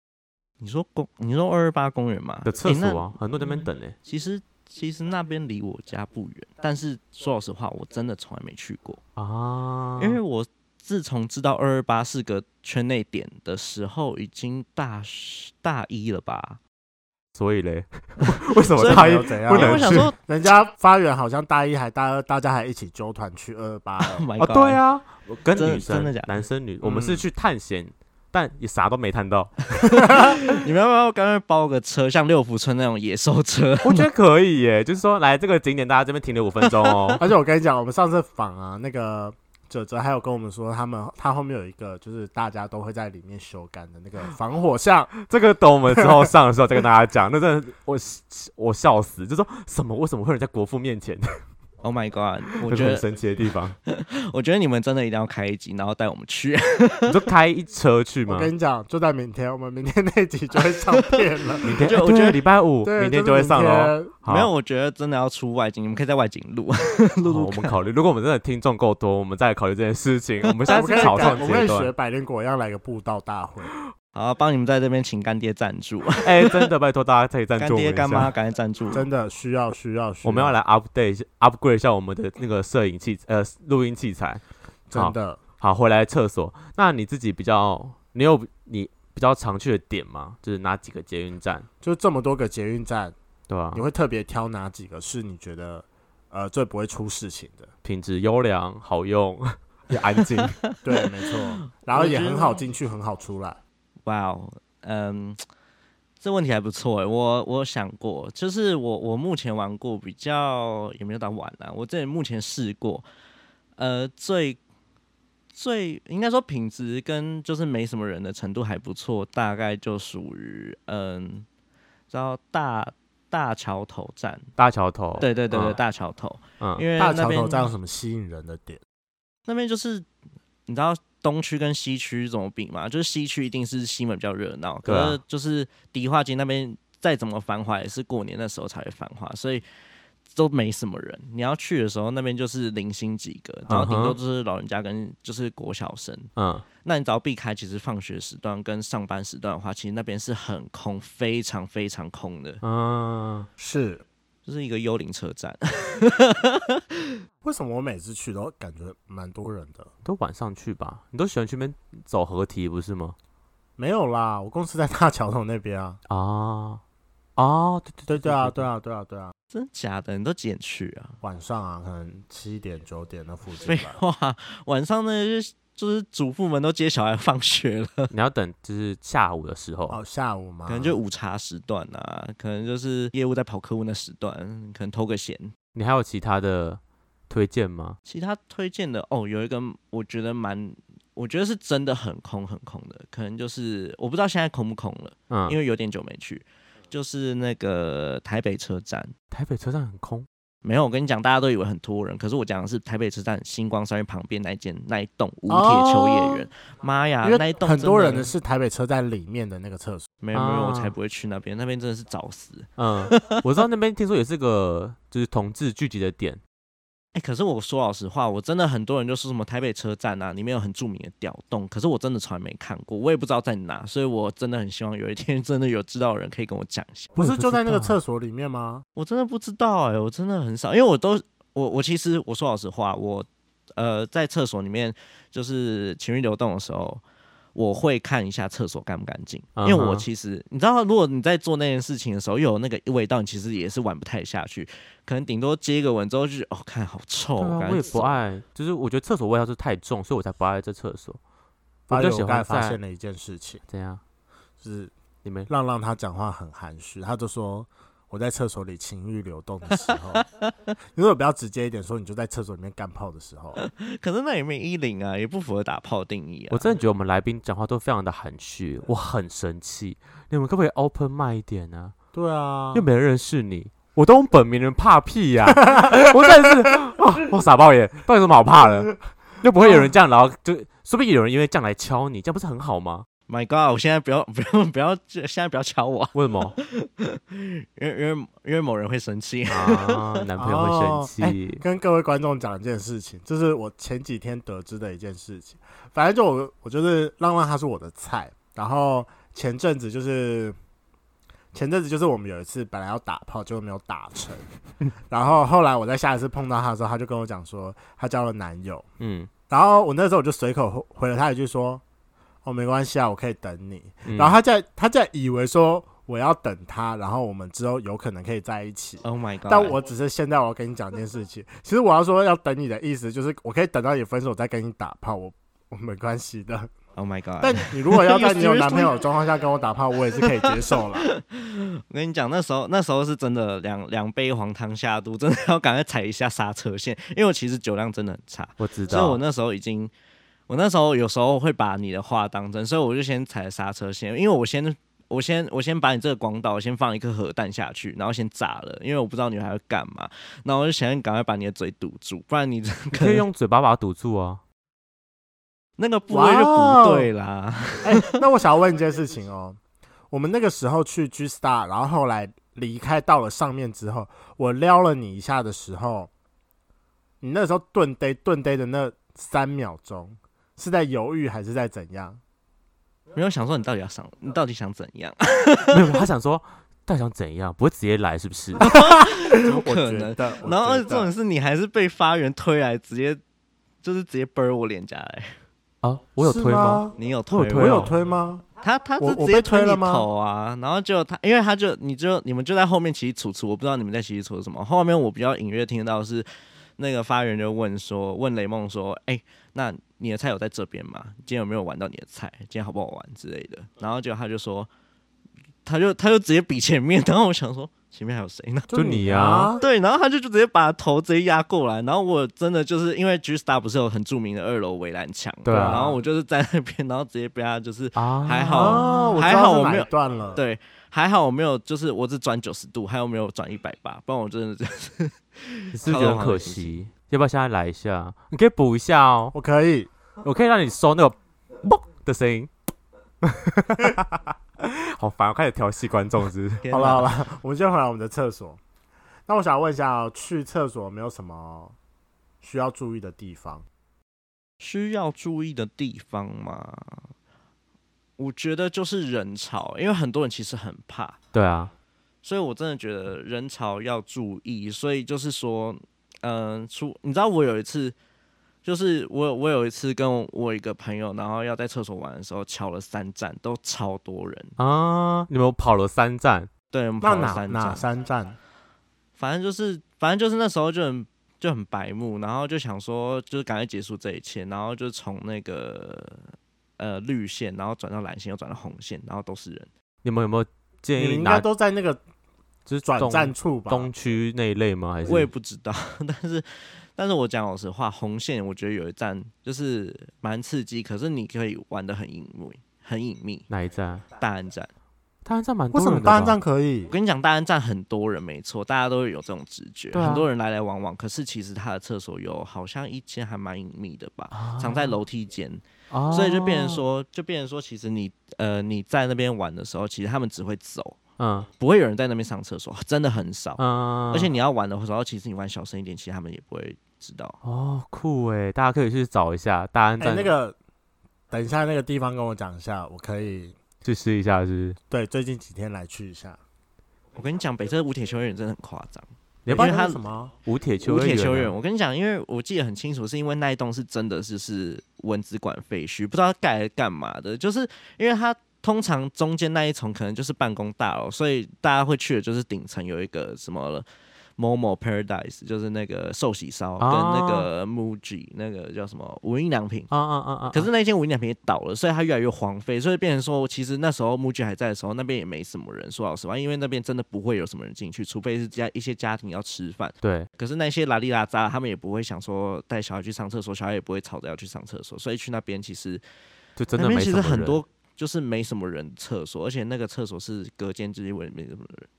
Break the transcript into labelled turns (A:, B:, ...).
A: 你说公，你说二二八公园嘛
B: 的厕
A: 诶那
B: 所啊，很多人在那边等呢、
A: 其实其实那边离我家不远，但是说老实话，我真的从来没去过，
B: 啊，
A: 嗯因为我自从知道二二八是个圈内点的时候，已经大十大一了吧？
B: 所以嘞， 为什么
A: 所以
B: 大
C: 没
B: 一
C: 有怎样啊
B: 不
A: 因为
B: 能
A: 我想
B: 去
A: 说
C: 人家发源好像大一还大二，大家还一起揪团去二二八
A: ，Oh my
B: 啊？
A: God，
B: 对，啊，我跟
A: 真的
B: 女生、
A: 真的假的
B: 男生女，我们是
C: 嗯。
B: 去探险，但也啥都没探 到。
A: 你们要不要干脆包个车，像六福村那种野兽车？
B: 我觉得可以耶，就是说来这个景点，大家这边停留五分钟哦
C: 而且我跟你讲，我们上次访啊，那个哲哲还有跟我们说，他们他后面有一个就是大家都会在里面修干的那 个防火巷，
B: 这个等我们之后上的时候再跟大家讲。那真的我我笑死，就说什么为什么会有人在国父面前？
A: Oh my god！我
B: 这是
A: 觉
B: 很
A: 得，
B: 神奇的地方。
A: 我觉得你们真的一定要开一集，然后带我们去。
B: 你就开一车 去
C: 我
B: 吗？
C: 跟你讲，就在明天，我们明天那集就会上片 了。
B: 明天，
A: 我觉得
B: 哎
A: 我
B: 对
A: 觉得
B: 礼拜五，
C: 对，
B: 明天
C: 就
B: 就会上哦喽。
C: 喽。
B: 好
A: 没有，我觉得真的要出外景，你们可以在外景录。
B: 好我们考虑，如果我们真的听众够多，我们再考虑这件事情。我们现在
C: 我
B: 是
C: 跟你
B: 草创
C: 讲，我
B: 阶
C: 跟学
B: 段，
C: 百灵果一样来个布道大会。
A: 好，帮你们在这边请干爹赞助，
B: 哎、真的拜托大家可以赞
A: 干
B: 助我们
A: 爹
B: 一
A: 干妈
B: 下。
A: 赶快赞助。
C: 真的需要需要需要，
B: 我们要来 update 一下 upgrade 一下我们的那个摄影器呃录音器材。
C: 真的，
B: 好，回来厕所。那你自己比较，你有你比较常去的点吗？就是哪几个捷运站？
C: 就这么多个捷运站，
B: 对啊吧、
C: 你会特别挑哪几个是你觉得呃最不会出事情的？
B: 品质优良、好用、 也安 静。
C: 对，没 错，然后也很好进去，很好出来。
A: 哇哦，嗯，这问题还不错哎，我我想过，就是我我目前玩过比较也没有到玩啦、我这里目前试过，呃，最最应该说品质跟就是没什么人的程度还不错，大概就属于嗯，叫大大桥头站，
B: 大桥头，
A: 对对对对，
B: 嗯
A: 大桥头，因
B: 嗯，
C: 哦啊
A: 为
C: 大
A: 那
C: 桥
A: 边
C: 头站有什么吸引人的点？
A: 那边就是你知道东区跟西区怎么比吗？就是西区一定是西门比较热闹，
B: 对啊
A: 可是就是迪化街那边再怎么繁华，也是过年的时候才会繁华，所以都没什么人。你要去的时候，那边就是零星几个，然后顶多
B: 嗯哼
A: 就是老人家跟就是国小生。
B: 嗯，
A: 那你只要避开，其实放学时段跟上班时段的话，其实那边是很空，非常非常空的，
B: 嗯，
C: 是
A: 就是一个幽灵车站。
C: 为什么我每次去都感觉蛮多人的？
B: 都晚上去吧。你都喜欢去那边走合体不是吗？
C: 没有啦， 我公司在大桥头那边 啊。
B: 啊，哦，对对
C: 对对啊，对，啊，对啊，对啊，
A: 真假的，你都几点去啊？
C: 晚上啊，可能七点九点那附近
A: 废
C: 吧。
A: 话，晚上呢就是就是祖父们都接小孩放学了，
B: 你要等就是下午的时候，
C: 哦，下午吗？
A: 可能就午茶时段啊，可能就是业务在跑客户那时段，可能偷个闲。
B: 你还有其他的推荐吗？
A: 其他推荐的哦，有一个我觉得蛮，我觉得是真的很空很空的，可能就是我不知道现在空不空了，
C: 啊
B: 嗯，为
A: 因为有点久没去，就是那个台北车站。
B: 台北车站很空，
A: 没有，我跟你讲，大家都以为很多人，可是我讲的是台北车站星光三月旁边那一间那一栋五铁秋叶原，妈呀，
C: 哦因
A: 啊那一
C: 为
A: 栋
C: 很
A: 真
C: 多人的是台北车站里面的那个厕所，
A: 没有没有，我才
B: 啊
A: 不会去那边，那边真的是找死。
B: 嗯，我知道那边听说也是个 就是同志聚集的点，
A: 哎、可是我说老实话，我真的很多人就说什么台北车站啊，里面有很著名的屌洞，可是我真的从来没看过，我也不知道在哪，所以我真的很希望有一天 真的有知道的人可以跟我讲一下。
C: 不是就在那个
B: 侧
C: 厕所里面吗？
A: 我真的不知道哎、我真的很少，因为我都我我其实我说老实话，我呃在厕所里面就是情绪流动的时候。我会看一下厕所干不干净，因为
B: 嗯
A: 我
B: 哼
A: 其实你知道，如果你在做那件事情的时候又有那个味道，你其实也是玩不太下去，可能顶多接一个吻之后就是哦，看好臭，
B: 对啊，
A: 赶
B: 我
A: 快
B: 也
A: 走
B: 不爱，就是我觉得厕所味道是太重，所以我才不爱这厕所。我
C: 而且
B: 比较
C: 我
B: 喜
C: 刚才发
B: 欢
C: 现
B: 在
C: 了一件事情，
B: 怎样？
C: 就是
B: 你们
C: 让让他讲话很含蓄，他就说：“我在厕所里情欲流动的时 候，如果比较直接一点说，你就在厕所里面干炮的时候，
A: 可是那也没一零啊，也不符合打炮定义啊。
B: 我真的觉得我们来宾讲话都非常的含蓄，我很生气。你们可不可以 open 麦一点呢、
C: 对啊
B: 又，没人认识你，我都用本名人怕屁呀、 我真的是， 哦、我傻爆眼，到底有什么好怕的？又不会有人这样，然后就说不定有人因为这样来敲你，这样不是很好吗？
A: My God！我现在不要不要不要，现在不要敲我，
B: 为什么
A: 因为因为因为某人会生气。
B: 啊？男朋友会生
C: 哦
B: 气，
C: 跟各位观众讲一件事情，这是我前几天得知的一件事情。反正就我，我就是浪浪，他是我的菜。然后前阵子就是前阵子就是我们有一次本来要打炮，结果没有打成。然后后来我在下一次碰到他的时候，他就跟我讲说他交了男友。
B: 嗯
C: 然后我那时候我就随口回回了他一句说：“哦，没关系啊，我可以等你。
B: 嗯，
C: 然后他在他在以为说我要等他，然后我们之后有可能可以在一起。
A: Oh my God！
C: 但我只是现在我要跟你讲一件事情， 其实我要说要等你的意思就是我可以等到你分手再跟你打炮，我我没关系 的。
A: Oh my God！
C: 但你如果要在你有男朋友的状况下跟我打炮，我也是可以接受 了。
A: 我跟你讲，那时候那时候是真的两两杯黄汤下肚，真的要赶快踩一下刹车线，因为我其实酒量真的很差，
B: 我知
A: 所以
B: 道，
A: 我那时候已经，我那时候有时候会把你的话当真，所以我就先踩刹车线，因为我先我先我先把你这个广岛先放一颗核弹下去，然后先炸了，因为我不知道女孩会干嘛，那我就想赶快把你的嘴堵住，不然你这
B: 你
A: 可
B: 可以
A: 能
B: 用嘴巴把它堵住啊。
A: 那个部位就
C: 哇
A: 不
C: 哦
A: 对啦。
C: 哎、那我想要问一件事情哦，我们那个时候去 G Star，然后后来离开到了上面之后，我撩了你一下的时候，你那时候顿呆顿呆的那三秒钟是在犹豫还是在怎 样？
A: 没有想说你到底要想，你到底想怎样？
B: 没有，他想说，到底想怎样？不会直接来是不是？
A: 怎么
C: 我
A: 可
C: 觉
A: 能？
C: 得，我
A: 然后而
C: 觉
A: 且重
C: 得
A: 点是你还是被发源推来，直接就是直接啵我脸颊来。
B: 啊，我有
C: 是
B: 推吗？
C: 吗？
A: 你有
B: 我
A: 推
B: 有
A: 吗
C: 我
B: 推
C: 有
B: 哦
C: 推吗？
A: 他，他
C: 我
A: 是直
C: 我
A: 接
C: 被
A: 推
C: 推
A: 你
C: 了吗
A: 头啊，然后就他，因为他就你就你们就在后面起起楚楚，我不知道你们在起起楚楚什么。后面我比较隐约听到的是那个发源就问说，问雷梦说，哎、那你的菜有在这边吗？今天有没有玩到你的菜？今天好不好玩之类的。然后结果他就说，他就他就直接比前面， 然后我想说前面还有谁呢？
B: 就你啊
A: 对，然后他就就直接把头直接压过来，然后我真的就是因为 G Star 不是有很著名的二楼围栏墙嘛，
B: 对啊
A: 然后我就是在那边，然后直接被他就是
B: 啊，
A: 还
C: 啊！
A: 好
C: 哦，我知
A: 还
C: 道
A: 好
C: 是
A: 我
C: 哪
A: 没
C: 一
A: 有
C: 段了。
A: 对，还好我没有，就是我只转九十度，还有没有转一百八，不然我真的是
B: 你是不是觉得很可惜？要不要现在来一下？你可以补一下哦，
C: 我可以，
B: 我可以让你收那个“嘣”的声音。好烦，我开始调戏观众是不是
A: 天
C: 好了
A: 哪
C: 好了，我们先回来我们的厕所。那我想问一下哦，去厕所有没有什么需要注意的地方？
A: 需要注意的地方嘛，我觉得就是人潮，因为很多人其实很怕，
B: 对啊，
A: 所以我真的觉得人潮要注意。所以就是说，嗯、出你知道我有一次，就是我我有一次跟我一个朋友，然后要在厕所玩的时候，敲了三站，都超多人。
B: 啊，你们跑了三站，
A: 对，我们
C: 那
A: 跑了
C: 哪
A: 三
C: 哪
A: 站，
C: 三站？
A: 反正就是反正就是那时候就很就很白目，然后就想说就是赶快结束这一切，然后就从那个呃绿线，然后转到蓝线，又转到红线，然后都是人。
B: 你们有没有
C: 你
B: 建
C: 们
B: 议
C: 应
B: 拿
C: 该都在那个
B: 就是
C: 转
B: 东
C: 站处吧？
B: 东区那一类吗？还是
A: 我也不知道， 但是但是我讲老实话，红线我觉得有一站就是蛮刺激，可是你可以玩的很隐秘，很隐秘。
B: 哪一站？
A: 大安站，
B: 大安站蛮多
C: 为什
B: 人
C: 么
B: 的
C: 大安
B: 吧
C: 站可以
A: 我？跟你讲，大安站很多人，没错，大家都会有这种直觉，
B: 对啊
A: 很多人来来往往。可是其实他的厕所有好像一间还蛮隐秘的吧，
B: 啊
A: 藏在楼梯间。
B: 啊
A: 所以就变成，说，就变成说，其实你呃你在那边玩的时候，其实他们只会走，
B: 嗯
A: 不会有人在那边上厕所，真的很少。
B: 嗯，
A: 而且你要玩的时候，其实你玩小声一点，其实他们也不会知道。
B: 哦酷哎，大家可以去找一下大安
C: 哎，
B: 站
C: 那个等一下那个地方跟我讲一下，我可以
B: 去试一下是不是？
C: 对最近几天来去一下。
A: 我跟你讲，北车五铁球员真的很夸张。
B: 你要
A: 因
B: 帮
A: 为它
C: 是哎什么？
B: 五铁球
A: 五铁球
B: 员
A: 员，
B: 啊
A: 我跟你讲，因为我记得很清楚，是因为那一栋是真的就是文资馆废墟，不知道盖来干嘛的，就是因为它。通常中间那一层可能就是办公大楼，所以大家会去的就是顶层有一个什么了 Momo Paradise，就是那个寿喜烧跟
B: 啊
A: 那个 Muji 那个叫什么无印良品。
B: 啊啊啊啊！
A: 可是那间无印良品也倒了，所以它越来越荒废，所以变成说，其实那时候木剧还在的时候，那边也没什么人。说老实话，因为那边真的不会有什么人进去，除非是家一些家庭要吃饭。
B: 对，
A: 可是那些拉里拉扎，他们也不会想说带小孩去上厕所，小孩也不会吵着要去上厕所，所以去那边其实
B: 就真
A: 那
B: 的
A: 边
B: 没
A: 其
B: 什
A: 实
B: 么
A: 很
B: 人
A: 多就是没什么人厕所，而且那个厕所是隔间之外没什么人。